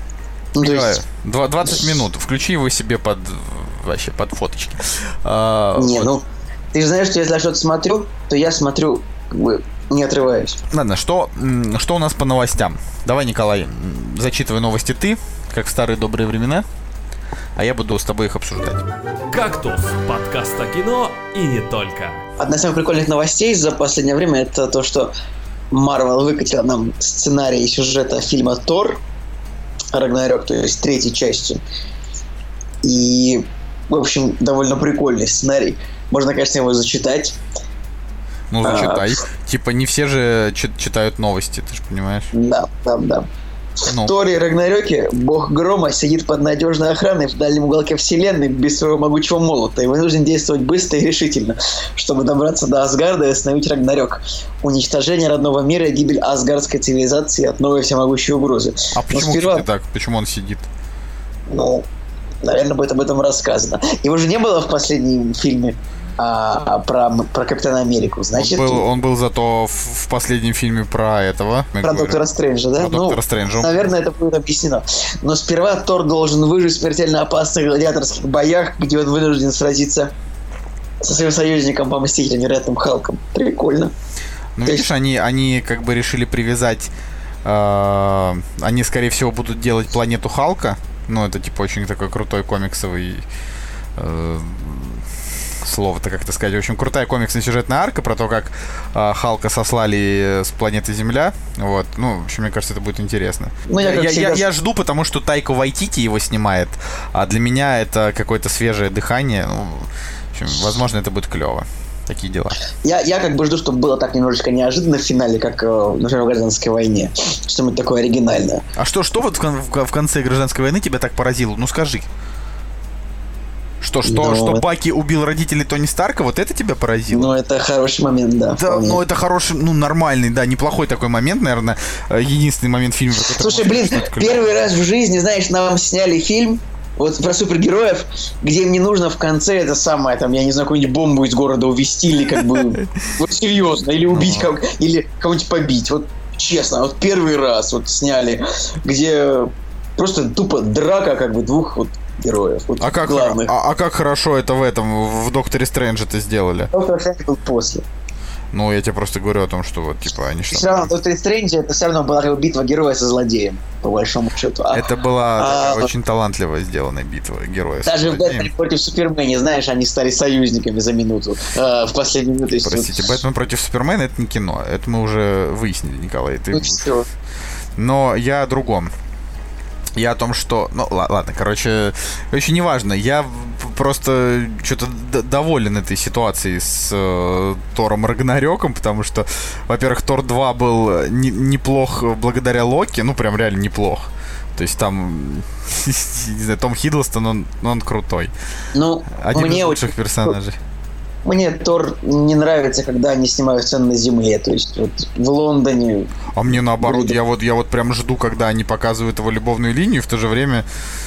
Ну, то есть... 20 минут. Включи его себе под вообще под фоточки. А, не, вот. ну, ты же знаешь, что если я что-то смотрю, то я смотрю, как бы, не отрываюсь. Ладно, что, что у нас по новостям? Давай, Николай, зачитывай новости ты, как в старые добрые времена, а я буду с тобой их обсуждать. «Кактус» — подкаст о кино и не только. Одна из самых прикольных новостей за последнее время это то, что Марвел выкатила нам сценарий сюжета фильма «Тор», Рагнарёк, то есть третьей части. И, в общем, довольно прикольный сценарий. Можно, конечно, его зачитать. Ну, зачитай. А, типа, не все же читают новости, ты же понимаешь? Да, да, да. Ну. В Торе Рагнарёке бог грома сидит под надежной охраной в дальнем уголке вселенной без своего могучего молота и вынужден действовать быстро и решительно, чтобы добраться до Асгарда и остановить Рагнарёк. Уничтожение родного мира и гибель асгардской цивилизации от новой всемогущей угрозы. А почему сперва... так? Почему он сидит? Ну, наверное, будет об этом рассказано. Его же не было в последнем фильме а, про, про Капитана Америку. Значит, он был, он был зато в, в последнем фильме про этого. Про говорим. Доктора Стрэнджа, да? Про ну, Доктора Стрэнджа. Наверное, это будет объяснено. Но сперва Тор должен выжить в смертельно опасных гладиаторских боях, где он вынужден сразиться со своим союзником по Мстителям, вероятным Халком. Прикольно. Ну, То видишь, есть... они, они как бы решили привязать... Э, они, скорее всего, будут делать планету Халка. Ну, это, типа, очень такой крутой комиксовый э, слово-то как-то сказать. В общем, крутая комиксная-сюжетная арка про то, как э, Халка сослали с планеты Земля. Вот. Ну, в общем, мне кажется, это будет интересно. Ну, я, я, всегда... я, я жду, потому что Тайко Вайтити его снимает. А для меня это какое-то свежее дыхание. Ну, в общем, возможно, это будет клево такие дела. Я, я как бы жду, чтобы было так немножечко неожиданно в финале, как, э, например, в гражданской войне. Что-нибудь такое оригинальное. А что, что вот в, в, в конце гражданской войны тебя так поразило? Ну скажи. Что, что, но... что Баки убил родителей Тони Старка, вот это тебя поразило? Ну, это хороший момент, да. Да, ну это хороший, ну, нормальный, да, неплохой такой момент, наверное, э, единственный момент в фильме. Слушай, блин, первый раз в жизни, знаешь, нам сняли фильм, вот про супергероев, где им не нужно в конце это самое, там, я не знаю, какую-нибудь бомбу из города увезти или как бы, вот серьезно, или убить, ну. как, или кого-нибудь побить. Вот честно, вот первый раз вот сняли, где просто тупо драка как бы двух вот героев. Вот а, как, главных. а, а как хорошо это в этом, в Докторе Стрэндже это сделали? Доктор Стрэндж был после. Ну, я тебе просто говорю о том, что вот, типа, они что... Все равно, Доктор Стрэндж это все равно была битва героя со злодеем, по большому счету. А, это была а, очень талантливо сделанная битва героя Даже в Бэтмене против Супермена, знаешь, они стали союзниками за минуту, э, в последнюю минуту. Простите, вот... Бэтмен против Супермена это не кино, это мы уже выяснили, Николай. Ты... Ну, все. Но я о другом. Я о том, что... Ну, ладно, короче, очень неважно. Я просто что-то доволен этой ситуацией с э, Тором Рагнарёком, потому что, во-первых, Тор 2 был не, неплох благодаря Локи, ну, прям реально неплох. То есть там, не знаю, Том Хиддлстон, он, он крутой. Ну, Один мне из лучших очень... персонажей. Мне Тор не нравится, когда они снимают сцены на земле, то есть вот в Лондоне. А мне наоборот, будет... я вот я вот прям жду, когда они показывают его любовную линию, в то же время